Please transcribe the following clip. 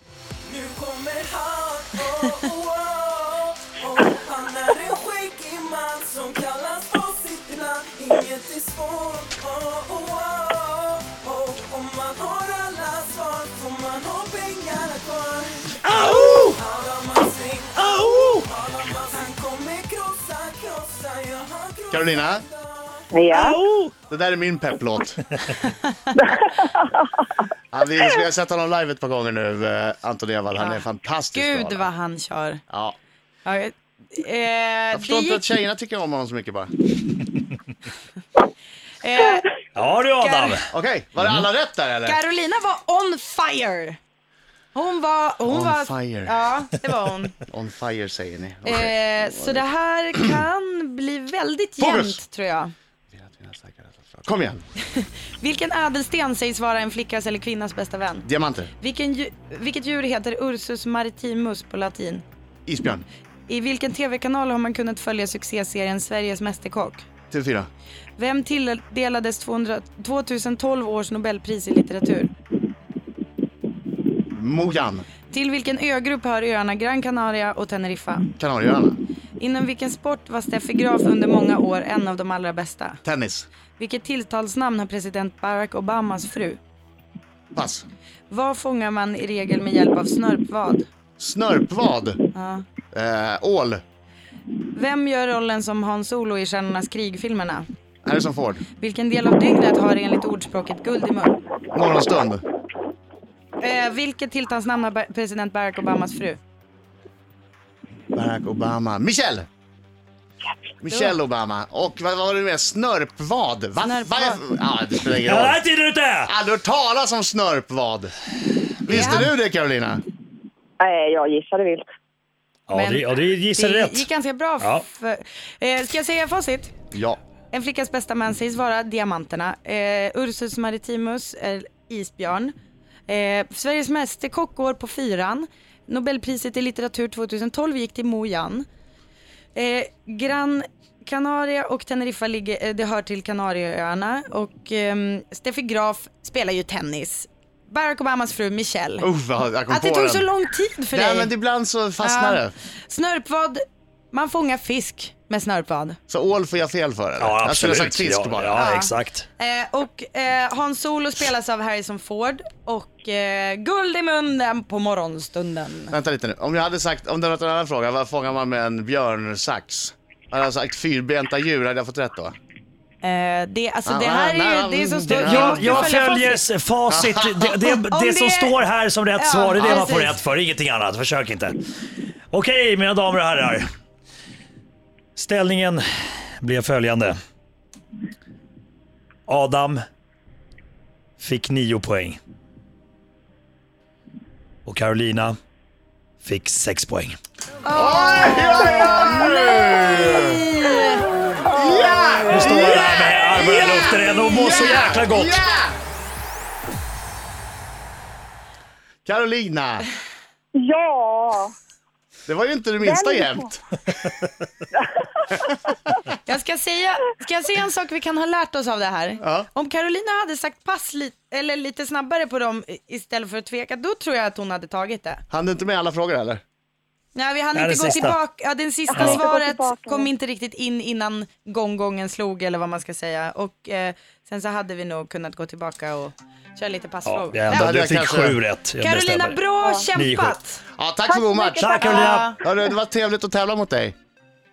Nu kommer han, oh, oh, oh, oh. Han är en skäggig man som kallas på sitt namn Inget är svårt, oh, oh, oh, oh. Om man har alla svar får man ha pengarna kvar Au! Adam Alsing, Au! Adam Alsing kommer krossa, krossa, ja han krossar Carolina, Ja. Au! det där är min pepplåt. ja, vi, vi har sett honom live ett par gånger nu, eh, Anton Ewald. Han är fantastisk. Gud bra. vad han kör. Ja. Ja, eh, Jag det förstår inte att gick, tjejerna tycker om honom så mycket bara. eh, Ja du Adam! Kar- Okej, var Mm. det alla rätt där eller? Carolina var on fire. Hon var... Hon On var, fire. Ja, det var hon. On fire säger ni. Okej. Eh, så det här kan bli väldigt Fokus. jämnt tror jag. Kom igen, Vilken ädelsten sägs vara en flickas eller kvinnas bästa vän? diamanter, Vilken, dju- vilket djur heter Ursus maritimus på latin? isbjörn, I vilken tv-kanal har man kunnat följa succéserien Sveriges Mästerkock? TV4, Vem tilldelades 200, 2012 års Nobelpris i litteratur? Mogan, Till vilken ögrupp hör öarna Gran Canaria och Teneriffa? Kanarieöarna, Inom vilken sport var Steffi Graf under många år en av de allra bästa? tennis, Vilket tilltalsnamn har president Barack Obamas fru? pass, Vad fångar man i regel med hjälp av snörpvad? snörpvad, Ja. eh, ål, Vem gör rollen som Han Solo i Stjärnornas krig-filmerna? Harrison Ford, Vilken del av dygnet har enligt ordspråket guld i mun? morgonstund, Eh, vilket tilltalsnamn har Bar- president Barack Obamas fru? Barack Obama, Michelle! Michelle Obama. Och vad vad var det med? Snörpvad? Va? Snörpvad. Vad är- Ja, det spelar ingen Ja, där roll. är tiden ute! Aldrig hört talas om snörpvad. Visste Ja. du det Carolina? Nej, jag gissade vilt. Ja, det- ja, det gissade det rätt. gick ganska bra. Ja. För, eh, ska jag säga facit? Ja. En flickas bästa man sägs vara diamanterna. Eh, Ursus maritimus är isbjörn. Eh, Sveriges mästerkock går på fyran. Nobelpriset i litteratur 2012 gick till Mo Yan. Eh, Gran Canaria och Teneriffa ligger, eh, det hör till Kanarieöarna. Och ehm, Steffi Graf spelar ju tennis. Barack Obamas fru Michelle. Uff, jag jag kom Att på det tog den. så lång tid för Nej, dig. men ibland så fastnar Ja. det. Snörpvad, man fångar fisk med snörpvad. Så ål får jag fel för eller? Ja, jag skulle absolut. ha sagt fisk ja, bara. Ja, Ja. exakt. Eh, och eh, Hans Solo spelas av Harrison Ford och eh, guld i munnen på morgonstunden. Vänta lite nu. Om jag hade sagt, om det varit en annan fråga, vad fångar man med en björnsax? Hade jag sagt fyrbenta djur, hade jag fått rätt då? Eh, det, alltså, Ah, det här nej, är ju nej, det är så det- stort. Ja, Jag, du jag följer följer facit. s- facit. Det, det, det, det- som står här som rätt Ja, svar, det är det man får precis. rätt för. Ingenting annat. Försök inte. Okej, mina damer och herrar. Ställningen blev följande. Adam fick nio poäng. Och Carolina fick sex poäng. Nu står han här med armarna i luften igen och mår så jäkla gott. Carolina, Ja! det var ju inte det minsta Den är jämt. Jag ska säga, ska jag säga en sak vi kan ha lärt oss av det här? Ja. Om Carolina hade sagt pass li, eller lite snabbare på dem i- istället för att tveka, då tror jag att hon hade tagit det. Hann du inte med alla frågor eller? Nej, vi hann Ja, inte den sista. gå tillbaka. Ja, den sista Jag hann inte gå svaret tillbaka. kom inte riktigt in innan gånggången slog eller vad man ska säga. Och eh, sen så hade vi nog kunnat gå tillbaka och köra lite Ja, passfrågor. jag Ja. ändrade. Jag fick kanske- sju rätt. Ja, det Carolina, stämmer. bra Nio, sju. kämpat! Ja, tack för god match. Tack Carolina. Hörru, det var trevligt att tävla mot dig.